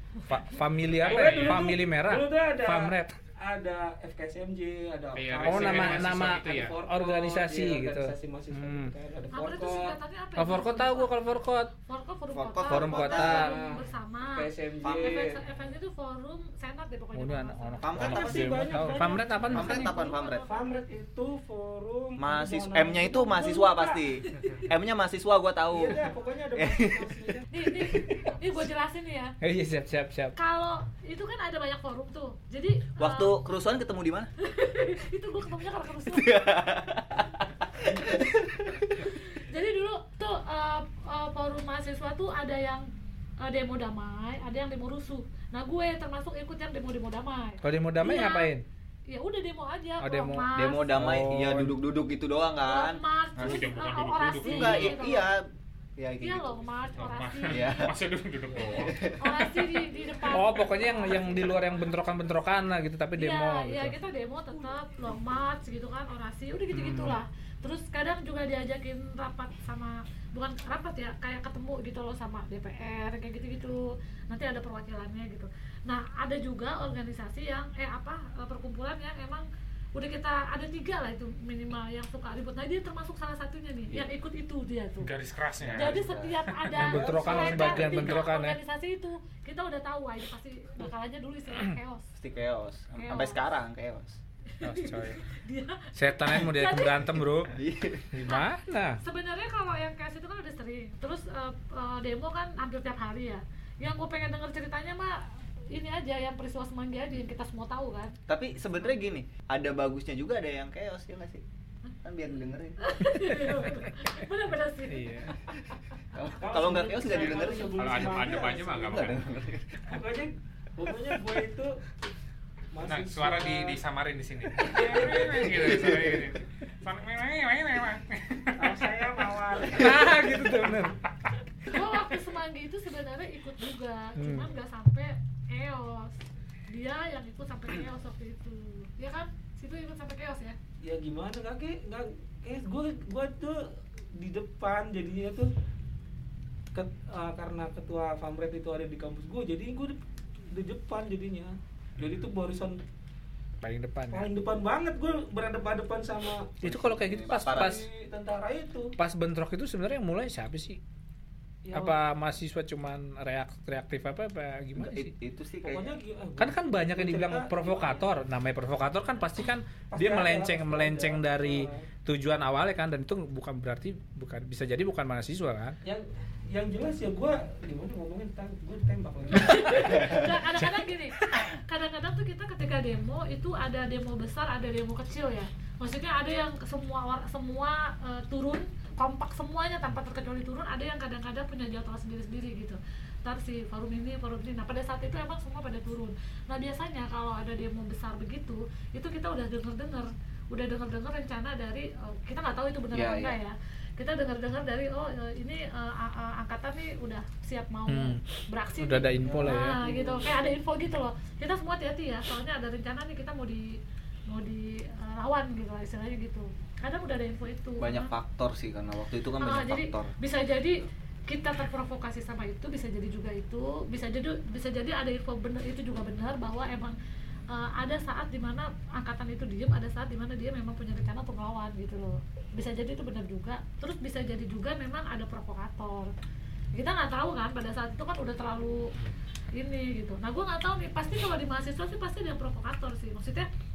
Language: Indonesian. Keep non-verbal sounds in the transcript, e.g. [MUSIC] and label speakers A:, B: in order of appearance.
A: Fa family apa?
B: Pokoknya
A: ya?
B: dulu tuh-
A: Family merah.
B: dulu tuh ada
A: Famret.
B: ada FKSMJ ada
C: Iya,
B: Farkot,
A: Oh nama
C: mahasiswa
A: nama
C: gitu ya?
D: iya.
B: ada Forkot,
A: organisasi
B: iya,
A: gitu.
B: organisasi mahasiswa
A: Hmm.
B: gitu kan, ada
E: Apa itu
B: Forkot,
E: singkatannya apa? ya?
A: Kalau forkot tahu gua kalau forkot.
E: Forkot forum
D: Forkot,
E: kota.
D: forum kota.
E: Forum bersama.
B: FKSMJ
E: Event itu forum senat deh pokoknya.
A: Kemudian
E: kalau nggak
A: Oh,
E: salah.
A: anak
D: Pamret
A: anak
B: pasti
A: demo
B: banyak,
A: tahu.
B: banyak.
A: Famret apaan?
D: Famret
A: maksudnya?
D: apaan? Famret.
B: Famret itu forum
D: Mahasiswa
B: permohonan-
D: M-nya itu mahasiswa pasti. M-nya mahasiswa gua tahu.
B: Iya deh, pokoknya
D: [LAUGHS]
B: ada mahasiswa.
E: Nih nih nih gue jelasin nih ya.
A: Eh, Iya siap siap siap.
E: Kalau itu kan ada banyak forum tuh. Jadi eh,
D: Waktu kerusuhan ketemu di mana?
E: itu gue ketemunya karena
D: ya.
E: kerusuhan. Jadi dulu tuh eh, eh, forum mahasiswa tuh ada yang eh, demo damai, ada yang demo rusuh. Nah gue termasuk ikut yang demo-demo damai.
A: Kalau demo
E: Iya.
A: damai ngapain?
E: Ya udah demo aja.
A: Oh, demo-
E: ormas,
D: Demo damai,
A: Oh.
D: iya duduk-duduk gitu doang kan.
E: ormas,
C: Nah,
E: terus
C: udah bukan
E: eh,
C: duduk-duduk.
E: orasi.
D: Enggak, i-
E: gitu.
D: iya. Iya kayak
E: Iya
D: gitu.
E: loh, march, orasi.
D: Iya.
C: Masih duduk-duduk doang.
E: Orasi di, di depan.
A: Oh pokoknya yang yang di luar yang bentrokan-bentrokan lah gitu tapi demo
E: Iya,
A: gitu.
E: kita demo tetap long march gitu kan, orasi, udah gitu-gitu lah.
A: Hmm.
E: Terus kadang juga diajakin rapat sama bukan rapat ya, kayak ketemu gitu loh sama DPR kayak gitu-gitu. Nanti ada perwakilannya gitu. Nah, ada juga organisasi yang eh apa eh, perkumpulan yang emang udah kita ada tiga lah itu minimal yang suka ribut. Nah, dia termasuk salah satunya
A: Iya.
E: nih yang ikut itu dia tuh.
C: Garis kerasnya.
E: Jadi setiap ada
A: Yang bentrokan
E: selebar
A: sebagian
E: tiga
A: bentrokan ya.
E: organisasi itu kita udah tahu wah ini pasti bakalannya dulu istilahnya chaos. [LAUGHS]
D: Pasti chaos. Sampai
E: Chaos.
D: sekarang chaos.
A: Oh, coy.
E: Dia
A: Setan aja mau diajak berantem bro.
D: Iya.
A: [LAUGHS] Gimana?
E: sebenarnya kalau yang chaos itu kan udah sering. Terus eh, eh, demo kan hampir tiap hari ya. Yang gue pengen denger ceritanya mah ini aja yang peristiwa semanggi aja yang kita semua tahu
A: [LAUGHS]
E: kan.
D: [LAUGHS] Tapi sebenarnya gini, ada bagusnya juga ada yang chaos ya nggak sih? Kan biar dengerin.
E: Bener-bener sih.
A: Iya.
D: Kalau- Kalau nggak chaos nggak didengerin.
C: Kalau ada ada aja mah nggak apa-apa.
B: Pokoknya pokoknya gue itu
C: Nah, suara di disamarin di sini. gitu, suara ini. Suara-
B: Kalau saya mawar.
D: [LAUGHS]
A: Nah gitu tuh bener.
E: Gue waktu semanggi itu sebenarnya ikut juga,
A: Hmm.
E: cuman nggak sampai chaos. Dia yang ikut sampai chaos waktu itu. Ya kan? Situ ikut sampai chaos ya.
B: Ya gimana kakek? Nggak eh gue gue tuh di depan jadinya tuh ke- eh, karena ketua famret itu ada di kampus gue jadi gue di, di depan jadinya jadi tuh barisan
A: Paling depan. ya.
B: paling depan banget gue berhadapan-hadapan sama
A: Itu kalau kayak gitu pas
D: Paparan.
A: pas
B: si tentara itu
A: pas bentrok itu sebenarnya yang mulai siapa sih?
B: Ya,
A: apa mahasiswa cuman reak reaktif apa apa gimana sih?
D: It- itu sih
B: pokoknya
D: kayaknya
B: gi- ah,
A: Kan kan banyak yang
B: gua
A: dibilang
B: cerita-
A: provokator. Namanya provokator kan pasti kan dia
B: ada,
A: melenceng
B: pasti
A: melenceng
B: ada.
A: dari tujuan awalnya kan dan itu bukan berarti bukan bisa jadi bukan mahasiswa kan?
B: yang yang jelas ya gue gimana ngomongin tentang gue ditembak lagi
E: Nggak, kadang-kadang gini kadang-kadang tuh kita ketika demo itu ada demo besar ada demo kecil ya maksudnya ada yang semua war- semua eh, turun kompak semuanya tanpa terkecuali turun ada yang kadang-kadang punya jadwal sendiri-sendiri gitu ntar si forum ini forum ini nah pada saat itu emang semua pada turun nah biasanya kalau ada demo besar begitu itu kita udah denger-denger udah denger-denger rencana dari eh, kita nggak tahu itu benar
D: Iya,
E: apa enggak
D: iya.
E: ya kita dengar-dengar dari oh eh, ini eh, a- a- angkatan nih udah siap mau
A: Hmm.
E: beraksi
A: Udah
E: nih.
A: ada info lah ya.
E: Nah, gitu kayak ada info gitu loh kita semua hati-hati ya soalnya ada rencana nih kita mau di mau dilawan gitu lah istilahnya gitu kadang udah ada info itu
D: banyak
E: Nah,
D: faktor sih karena waktu itu kan
E: ah,
D: banyak
E: jadi
D: faktor.
E: bisa jadi kita terprovokasi sama itu bisa jadi juga itu bisa jadi bisa jadi ada info benar itu juga benar bahwa emang eh, ada saat dimana angkatan itu diem ada saat dimana dia memang punya rencana untuk melawan gitu loh bisa jadi itu benar juga terus bisa jadi juga memang ada provokator kita nggak tahu kan pada saat itu kan udah terlalu ini gitu nah gue nggak tahu nih pasti kalau di mahasiswa sih pasti ada yang provokator sih maksudnya